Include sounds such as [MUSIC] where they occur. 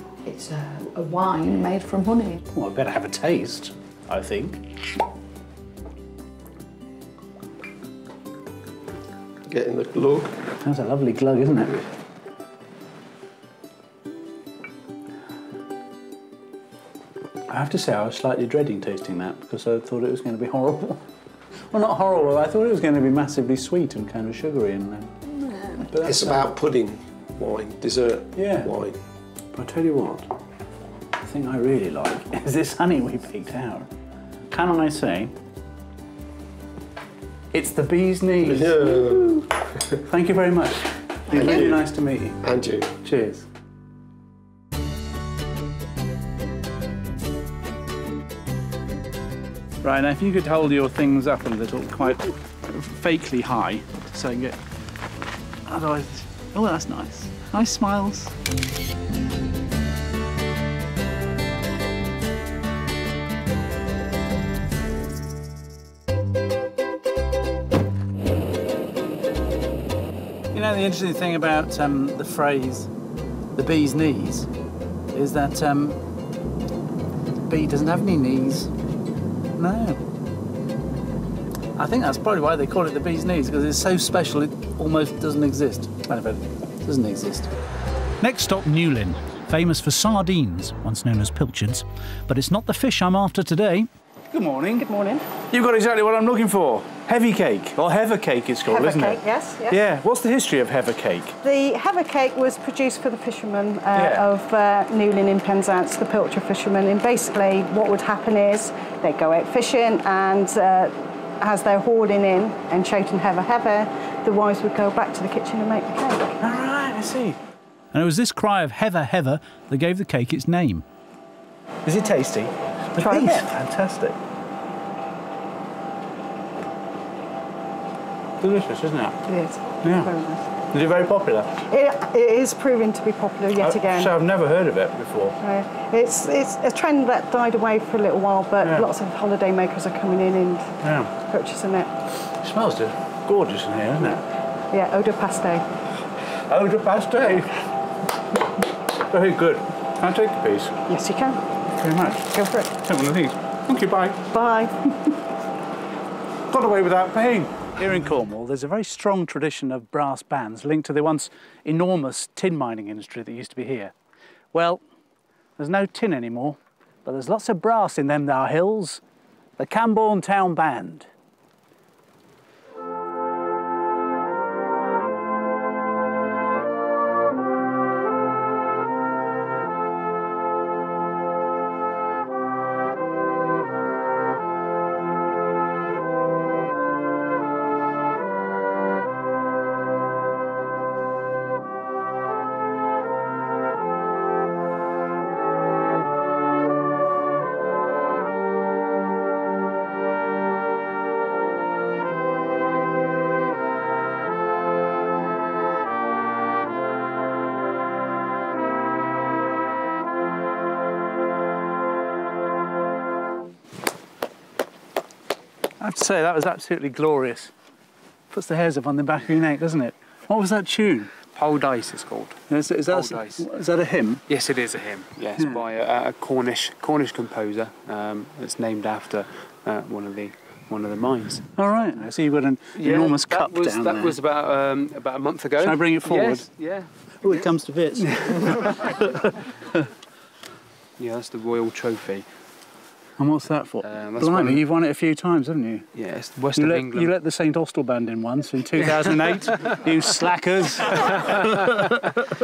It's a, a wine made from honey. Well, I better have a taste. I think. Getting the glug. That's a lovely glug, isn't it? I have to say, I was slightly dreading tasting that because I thought it was going to be horrible. [LAUGHS] Well, not horrible. I thought it was going to be massively sweet and kind of sugary, and uh, but It's about pudding wine, dessert Yeah. wine. But I tell you what, the thing I really like [LAUGHS] is this honey we picked out. Can I say? It's the bee's knees. Thank you very much. It's really nice to meet you. And you. Cheers. Right, now if you could hold your things up a little, quite fakely high, so I can get. Otherwise. Oh, that's nice. Nice smiles. You know, the interesting thing about um, the phrase the bee's knees is that um, the bee doesn't have any knees. No. I think that's probably why they call it the bee's knees, because it's so special it almost doesn't exist. Kind of it doesn't exist. Next stop, Newlyn, famous for sardines, once known as pilchards. But it's not the fish I'm after today. Good morning. Good morning. You've got exactly what I'm looking for. Heavy cake, or hevva cake it's called, Hevva isn't cake, it? yes, yes. Yeah. What's the history of hevva cake? The hevva cake was produced for the fishermen uh, Yeah. of uh, Newlyn in Penzance, the pilchard fishermen. And basically, what would happen is they'd go out fishing, and uh, as they're hauling in and shouting hevva, hevva, the wives would go back to the kitchen and make the cake. All right, I see. And it was this cry of hevva, hevva that gave the cake its name. Is it tasty? Try a It is. Fantastic. Delicious, isn't it? It is. Yeah. Very nice. Is it very popular? It, it is proving to be popular yet Uh, again. So I've never heard of it before. Uh, it's, it's a trend that died away for a little while, but Yeah. lots of holiday makers are coming in and Yeah. purchasing it. It smells gorgeous in here, isn't it? Yeah, eau de pastel. Oh, the pastel. Very good. Can I take a piece? Yes, you can. Thank you very much. Go for it. Take one of these. Thank you, bye. Bye. [LAUGHS] got away without paying. Here in Cornwall, there's a very strong tradition of brass bands linked to the once enormous tin mining industry that used to be here. Well, there's no tin anymore, but there's lots of brass in them there hills. The Camborne Town Band. Say, that was absolutely glorious. Puts the hairs up on the back of your neck, doesn't it? What was that tune? Pole Dice it's called. Is, is, that, Old Ice. is that a hymn? Yes, it is a hymn. Yes, Yeah. by a, a Cornish Cornish composer. Um, it's named after uh, one of the one of the mines. All right, I see you've got an enormous cup was, down That there. was about um, about a month ago. Shall I bring it forward? Yes, yeah. Oh, it comes to bits. [LAUGHS] Yeah, that's the royal trophy. And what's that for? Um, Blimey, you've won it a few times, haven't you? Yeah, it's the west You of let, England. you let the St Austell band in once in [LAUGHS] 2008. you slackers. [LAUGHS]